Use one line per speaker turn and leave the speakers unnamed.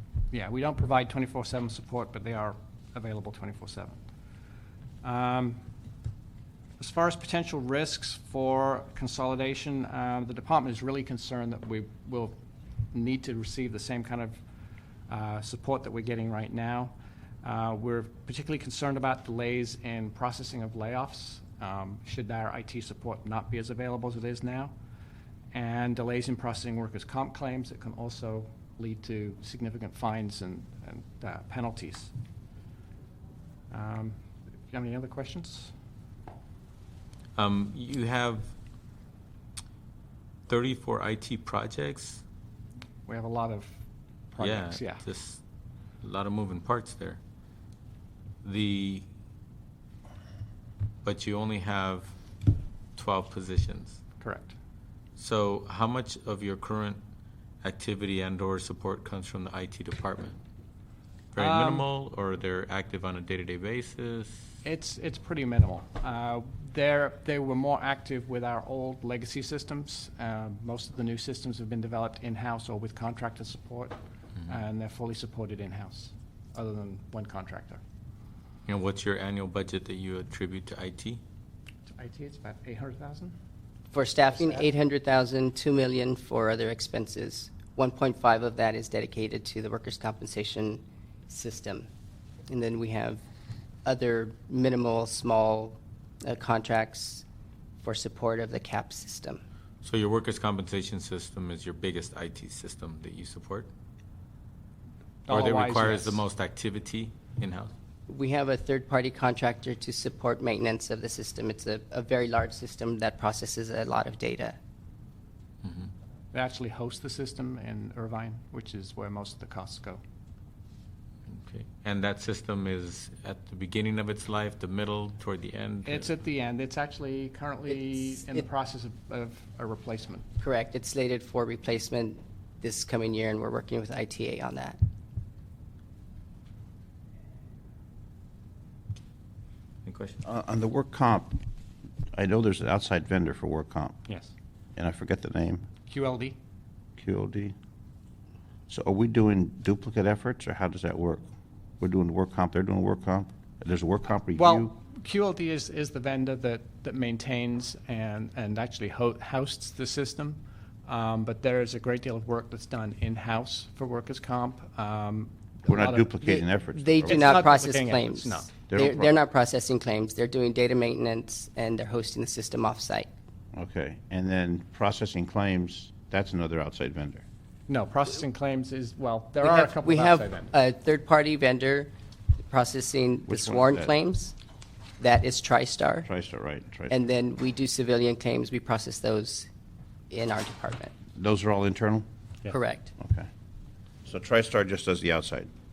yeah, we don't provide 24/7 support, but they are available 24/7. Um, As far as potential risks for consolidation, uh, the department is really concerned that we will need to receive the same kind of uh, support that we're getting right now. Uh, We're particularly concerned about delays in processing of layoffs, um, should our IT support not be as available as it is now and delays in processing workers' comp claims that can also lead to significant fines and, and uh, penalties. Um, Do you have any other questions?
Um, you have thirty-four IT projects?
We have a lot of projects, yeah.
Just a lot of moving parts there. The, but you only have twelve positions.
Correct.
So how much of your current activity and/or support comes from the IT department? Very
Um,
minimal, or they're active on a day-to-day basis?
It's, it's pretty minimal. Uh, They're, they were more active with our old legacy systems. Uh, Most of the new systems have been developed in-house or with contractor support,
Mm-hmm.
and they're fully supported in-house, other than one contractor.
And what's your annual budget that you attribute to IT?
IT, it's about 800,000?
For staffing, 800,000, 2 million for other expenses. 1.5 of that is dedicated to the workers' compensation system. And then we have other minimal, small uh, contracts for support of the CAP system.
So your workers' compensation system is your biggest IT system that you support? Or that
Dollar-wise,
requires the
yes.
most activity in-house?
We have a third-party contractor to support maintenance of the system. It's a, a very large system that processes a lot of data.
They actually host the system in Irvine, which is where most of the costs go.
Okay. And that system is at the beginning of its life, the middle, toward the end?
It's at the end. It's actually currently
It's-
in the
it-
process of, of a replacement.
Correct, it's slated for replacement this coming year, and we're working with ITA on that.
Any questions?
Uh, On the work comp, I know there's an outside vendor for work comp,
Yes.
and I forget the name,
QLD?
QOD. So are we doing duplicate efforts, or how does that work? We're doing work comp, they're doing work comp, there's a work comp review?
Well, QLD is, is the vendor that, that maintains and, and actually ho- hosts the system. Um, but there is a great deal of work that's done in-house for workers' comp. Um, a
We're
lot
not
of-
duplicating efforts?
They
though,
do
right?
It's
not
not
process
duplicating efforts,
claims.
no.
They don't
They're,
pro-
they're not processing claims. They're doing data maintenance and they're hosting the system offsite.
Okay, and then processing claims, that's another outside vendor.
No, processing claims is, well, there
We
are a
have-
couple
We
of
have
outside vendors.
a third-party vendor processing the
Which one is
sworn
that?
claims. That is TriStar.
TriStar, right, TriStar.
And then we do civilian claims. We process those in our department.
Those are all internal?
Correct.
Okay. So TriStar just does the outside?